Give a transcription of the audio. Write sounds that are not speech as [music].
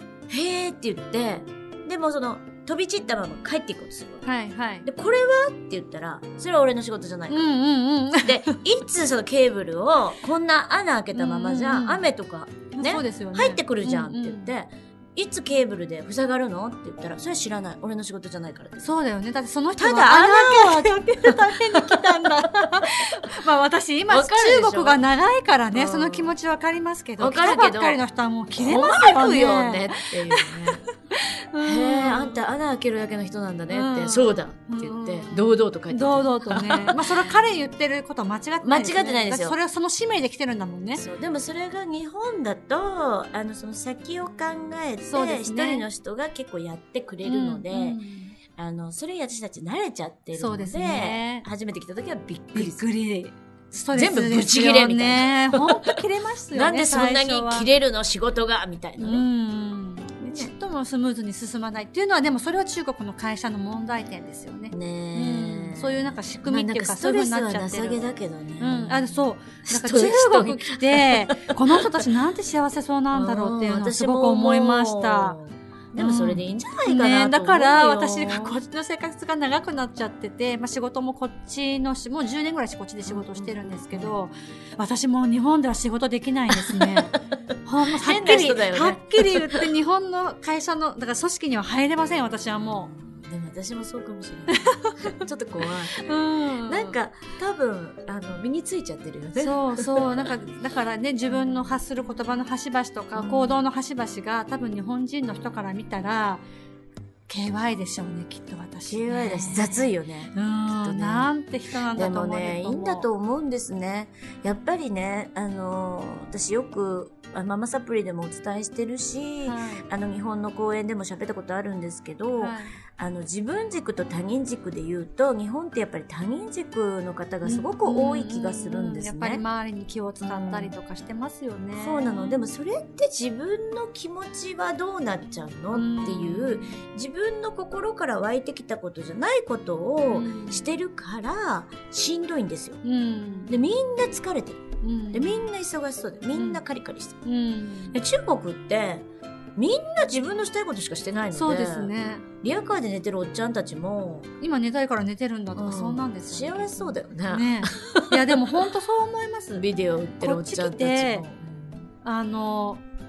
へーって言って、でもその、飛び散ったまま帰っていこうとするわけ。はい。はい。で、これはって言ったら、それは俺の仕事じゃないうんうんうん。で、いつそのケーブルをこんな穴開けたままじうんうんゃうん雨とかね [laughs] そうですよね。入ってくるじゃんってう言うって、いつケーブルで塞がるのって言ったら、それは知らない。俺の仕事じゃないからって。そうだよね。だってその人ただ穴を開けるために来たんだ。まあ私今わ中かるでしょ国が長いからね、うんその気持ちわかりますけど、わかるけど来たばっかりの人はもう切れます困よるね。よねっていうね。うん。へえ、あんた穴開けるだけの人なんだねって、うんそうだって言って、うん堂々と書いて堂々とね。まあそれは彼言ってることは間違ってないよね。間違ってないですよだってそれはその使命で来てるんだもんね。そうでもそれが日本だとあのその先を考えてそうで一すね人の人が結構やってくれるので、うんあのそれに私たち慣れちゃってるそのうでですね初めて来た時はびっくびりっするくり。ストレ全ス部ブチ切れみたいな。本当切れますよね。なんでそんなに最初は切れるの仕事がみたいなうね。ん。ちっともスムーズに進まないっていうのはでもそれは中国の会社の問題点ですよね。ねえうんそういうなんか仕組みっていまうかあなそんういうかストレスふうになはっちゃなってる。さげだけどね。うん、あそうなんかストレス中国来て [laughs] この人たちなんて幸せそうなんだろうっていうのをすごく思いました。。私もでもそれでいいんじゃないかなと思うよ、ね、だから私がこっちの生活が長くなっちゃってて、まあ、仕事もこっちのしもう10年ぐらいこっちで仕事をしてるんですけど、私もう日本では仕事できないです [laughs] ね。ほんまはっ変なきり、人だよねはっきり言って日本の会社のだから組織には入れません私はもでも私もそうかもしれない。ちょっと怖い。う。うんなんか多分あの身についちゃってるよね。そうそう。なんか、だからね、自分の発する言葉の端々とか、うん行動の端々が、多分日本人の人から見たら、KY でしょうね、きっと私、ね。 KY だし雑いよね。うん、っとねなんて人なんでだとも思うね、いい思うんだと思うんですね。やっぱりね、あの、私よく、あママサプリでもお伝えしてるし、はいあの、日本の講演でも喋ったことあるんですけど、はいあの、自分軸と他人軸で言うと、日本ってやっぱり他人軸の方がすごく多い気がするんですうううやっぱりね。周りに気を使ったりとかしてますよね。そうなの。でもそれって自分の気持ちはどうなっちゃうのっていう、自分の心から湧いてきたことじゃないことうをんしてるから、しんどいんですよ。うん。で、みんな疲れてる。うんで、みんな忙しそうで、みんなカリカリしてる。うんで、中国って、みんな自分のしたいことしかしてないので、そうですね。リアカーで寝てるおっちゃんたちも、今寝たいから寝てるんだとか、うんそんなんですよ、幸せそうだよね。ね。いや、でも本当そう思います。ビデオ売ってるおっちゃんたちこっち来ても。あの